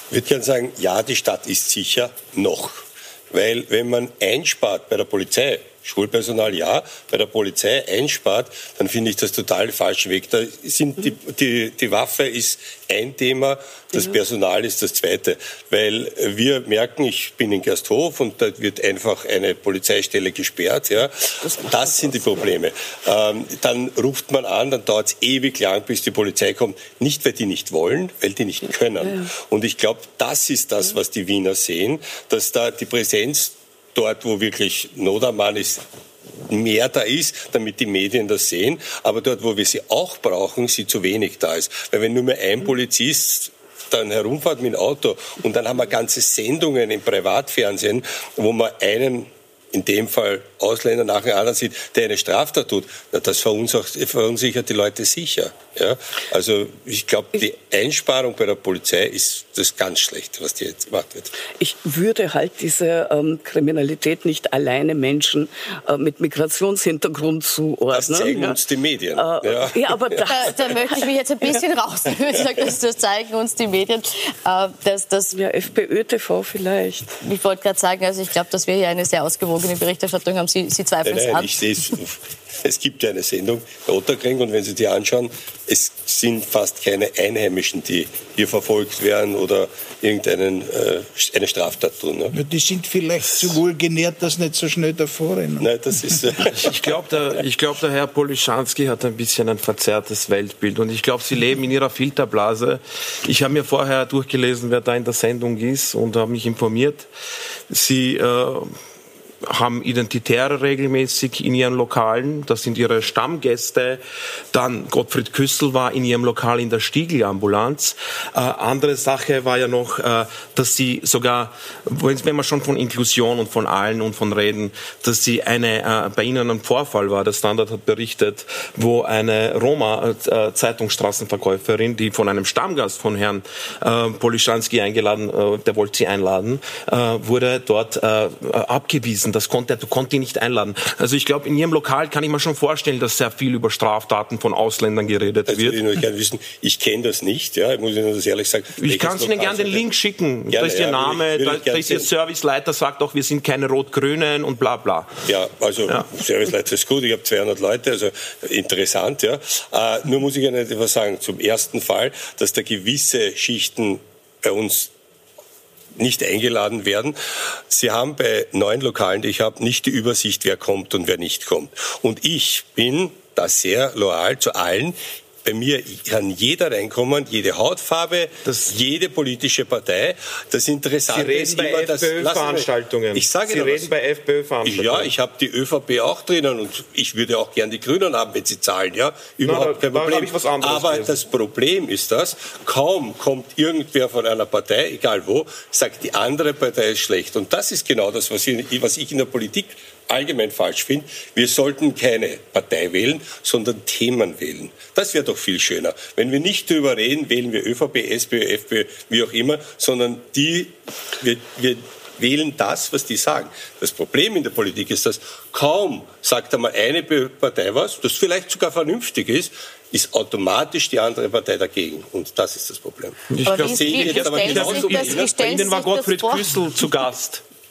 Ich würde gerne sagen, ja, die Stadt ist sicher noch. Weil wenn man einspart bei der Polizei, Schulpersonal ja, bei der Polizei einspart, dann finde ich das total falsch Weg. Da sind die, die, die Waffe ist ein Thema, das Personal ist das zweite. Weil wir merken, ich bin in Gersthof und da wird einfach eine Polizeistelle gesperrt. Ja. Das sind die Probleme. Ähm, dann ruft man an, dann dauert es ewig lang, bis die Polizei kommt. Nicht, weil die nicht wollen, weil die nicht können. Und ich glaube, das ist das, was die Wiener sehen, dass da die Präsenz dort, wo wirklich Not am Mann ist, mehr da ist, damit die Medien das sehen. Aber dort, wo wir sie auch brauchen, sie zu wenig da ist. Weil wenn nur mehr ein Polizist dann herumfahrt mit dem Auto und dann haben wir ganze Sendungen im Privatfernsehen, wo man einen in dem Fall Ausländer nach dem anderen sieht, der eine Straftat tut, das verunsichert die Leute sicher. Ja? Also ich glaube, die Einsparung bei der Polizei ist das ganz Schlechte, was die jetzt gemacht wird. Ich würde halt diese ähm, Kriminalität nicht alleine Menschen äh, mit Migrationshintergrund zuordnen. Das zeigen ja. uns die Medien. Äh, ja. ja. aber da, da, möchte ich mich jetzt ein bisschen rausnehmen. Das, das zeigen uns die Medien. Äh, das, das, ja, FPÖ-TV vielleicht. Ich wollte gerade sagen, also ich glaube, dass wir hier eine sehr ausgewogene Berichterstattung haben. Sie, Sie zweifeln es an. Ich sehe es es gibt ja eine Sendung, Otterkring, und wenn Sie die anschauen, es sind fast keine Einheimischen, die hier verfolgt werden oder irgendeine äh, eine Straftat tun. Ne? Ja, die sind vielleicht so wohl genährt, dass nicht so schnell davor rennen. Nein, das ist. Äh ich glaube, der, glaub, der Herr Polischanski hat ein bisschen ein verzerrtes Weltbild und ich glaube, Sie leben in Ihrer Filterblase. Ich habe mir vorher durchgelesen, wer da in der Sendung ist und habe mich informiert. Sie äh, haben Identitäre regelmäßig in ihren Lokalen. Das sind ihre Stammgäste. Dann Gottfried Küssel war in ihrem Lokal in der Stiegel-Ambulanz. Äh, andere Sache war ja noch, äh, dass sie sogar, wenn man schon von Inklusion und von allen und von reden, dass sie eine, äh, bei ihnen ein Vorfall war, der Standard hat berichtet, wo eine Roma-Zeitungsstraßenverkäuferin, äh, die von einem Stammgast von Herrn äh, Polischanski eingeladen, äh, der wollte sie einladen, wurde dort abgewiesen das konnte, du konnte ihn nicht einladen. Also ich glaube, in Ihrem Lokal kann ich mir schon vorstellen, dass sehr viel über Straftaten von Ausländern geredet also wird. Ich würde gerne wissen, ich kenne das nicht, ja, muss Ihnen das ehrlich sagen. Ich kann Ihnen gerne den Link schicken. Gerne, da ist Ihr Name, ja, da, da ist Ihr Serviceleiter, sagt auch, wir sind keine Rot-Grünen und bla bla. Ja, also ja. Serviceleiter ist gut, ich habe 200 Leute, also interessant, ja. Äh, nur muss ich Ihnen etwas sagen, zum ersten Fall, dass da gewisse Schichten bei uns nicht eingeladen werden. Sie haben bei neuen Lokalen, die ich habe, nicht die Übersicht, wer kommt und wer nicht kommt. Und ich bin da sehr loyal zu allen bei mir kann jeder reinkommen, jede Hautfarbe, das jede politische Partei. Das Interessante Sie reden bei FPÖ-Veranstaltungen. Ich sage Sie reden was. bei FPÖ-Veranstaltungen. Ja, ich habe die ÖVP auch drinnen und ich würde auch gern die Grünen haben, wenn sie zahlen. Ja, überhaupt kein Problem. Aber gelesen. das Problem ist das, kaum kommt irgendwer von einer Partei, egal wo, sagt, die andere Partei ist schlecht. Und das ist genau das, was ich, was ich in der Politik allgemein falsch finde. Wir sollten keine Partei wählen, sondern Themen wählen. Das wäre doch viel schöner. Wenn wir nicht darüber reden, wählen wir ÖVP, SPÖ, FPÖ, wie auch immer, sondern die, wir, wir wählen das, was die sagen. Das Problem in der Politik ist, dass kaum sagt einmal eine Partei was, das vielleicht sogar vernünftig ist, ist automatisch die andere Partei dagegen. Und das ist das Problem. Ich glaube, sehe ich jetzt aber genauso Bei Ihnen war Gottfried Küssel zu Gast.